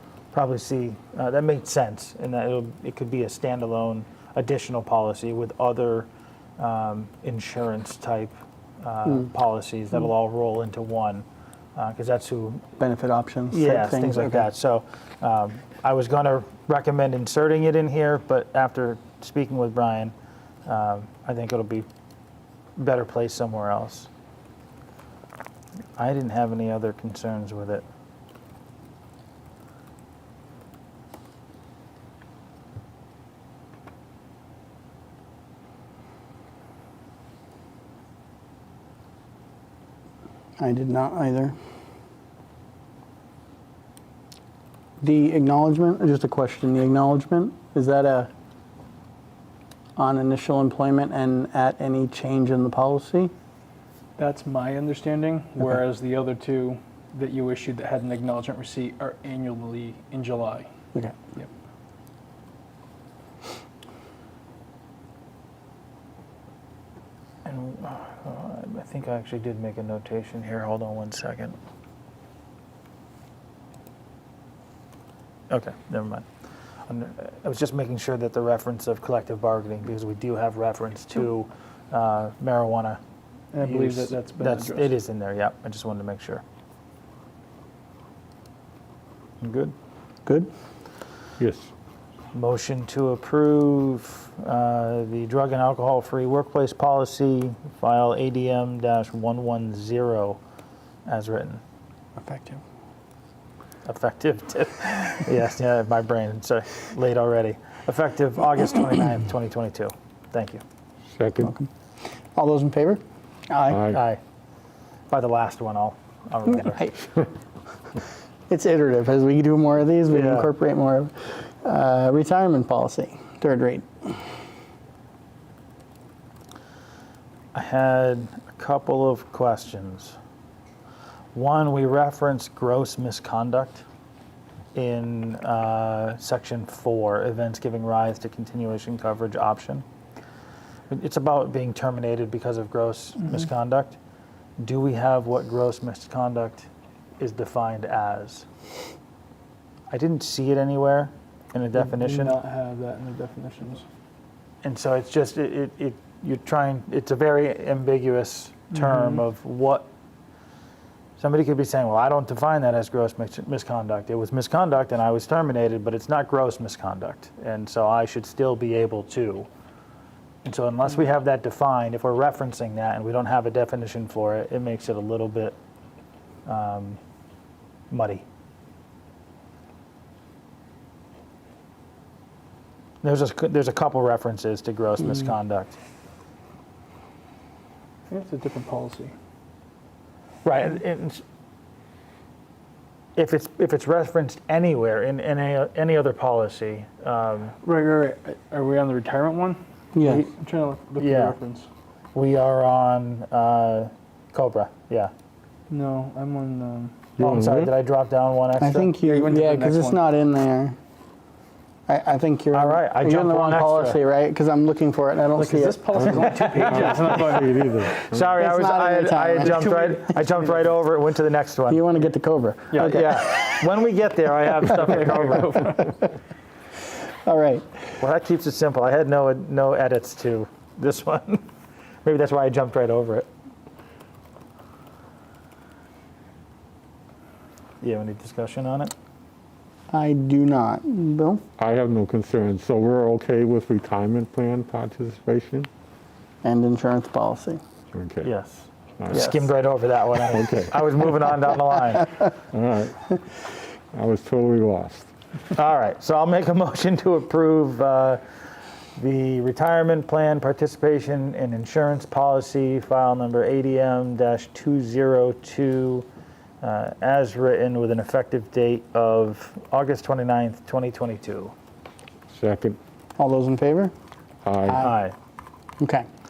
probably see, uh, that made sense, and that it'll- it could be a standalone additional policy with other um, insurance-type uh, policies that'll all roll into one, because that's who benefit options? type yeah, things, like okay. that. So um, I was going to recommend inserting it in here, but after speaking with Brian, um, I think it'll be better placed somewhere else. I didn't have any other concerns with it. I did not either. The acknowledgement, or just a question, the acknowledgement, is that a on initial employment and at any change in the policy? That's my understanding, whereas the other two that you issued that had an acknowledgement receipt are annually in July. Okay. Yep. And uh, I think I actually did make a notation here. Hold on one second. Okay, never mind. I'm- I was just making sure that the reference of collective bargaining, because we do have reference to uh, marijuana. And I believe use. that that's been That's- It addressed. is in there, yeah. I just wanted to make sure. You Good. Good? Yes. Motion to approve uh, the drug and alcohol-free workplace policy, file ADM-110 as written, Effective. effective, t- yes, yeah, my brain, sorry, late already, effective August 29th, 2022. Thank you. Second. All those in favor? Aye. Aye. By the last one, I'll, I'll remember. Aye. It's iterative. As we do more of these, we Yeah. incorporate more of uh, retirement policy, third rate. I had a couple of questions. One, we referenced gross misconduct in uh, section four, events giving rise to continuation coverage option. It's about being terminated because of gross misconduct. Do we have what gross misconduct is defined as? I didn't see it anywhere in a definition. Do not have that in the definitions. And so it's just, it, it, it you're trying, it's a very ambiguous term of what, somebody could be saying, well, I don't define that as gross mis- misconduct. It was misconduct and I was terminated, but it's not gross misconduct. And so I should still be able to. And so unless we have that defined, if we're referencing that and we don't have a definition for it, it makes it a little bit um, muddy. There's a, there's a couple references to gross misconduct. I think it's a different policy. Right, and- and if it's, if it's referenced anywhere in, in any, any other policy, um, Right, right, right. Are we on the retirement one? Yeah. I'm trying to look for the Yeah. reference. we are on, uh, Cobra, yeah. No, I'm on, um, Oh, I'm sorry, Mhm. did I drop down one extra? I think you, Yeah, you went to the yeah, because next it's one. not in there. I, I think you're, All right, I you're in jumped the one wrong extra. policy, right? Because I'm looking for it and I don't see because this it. policy is only two pages. I don't see it either. Sorry, I It's was, not in I the had, I had timeline. jumped right, I jumped right over it, went to the next one. You want to get to Cobra. Yeah, Okay. Yeah, when we get there, I have stuff to cover. All right. Well, that keeps it simple, I had no, no edits to this one. Maybe that's why I jumped right over it. You have any discussion on it? I do not. Bill? I have no concerns. So we're okay with retirement plan participation? And insurance policy. Okay. Yes. All right. I Skimmed right over that one. I- Okay. I was moving on down the line. All right. I was totally lost. All right, so I'll make a motion to approve uh, the retirement plan participation and insurance policy, file number ADM-202, uh, as written with an effective date of August 29th, 2022. Second. All those in favor? Aye. Aye. Okay.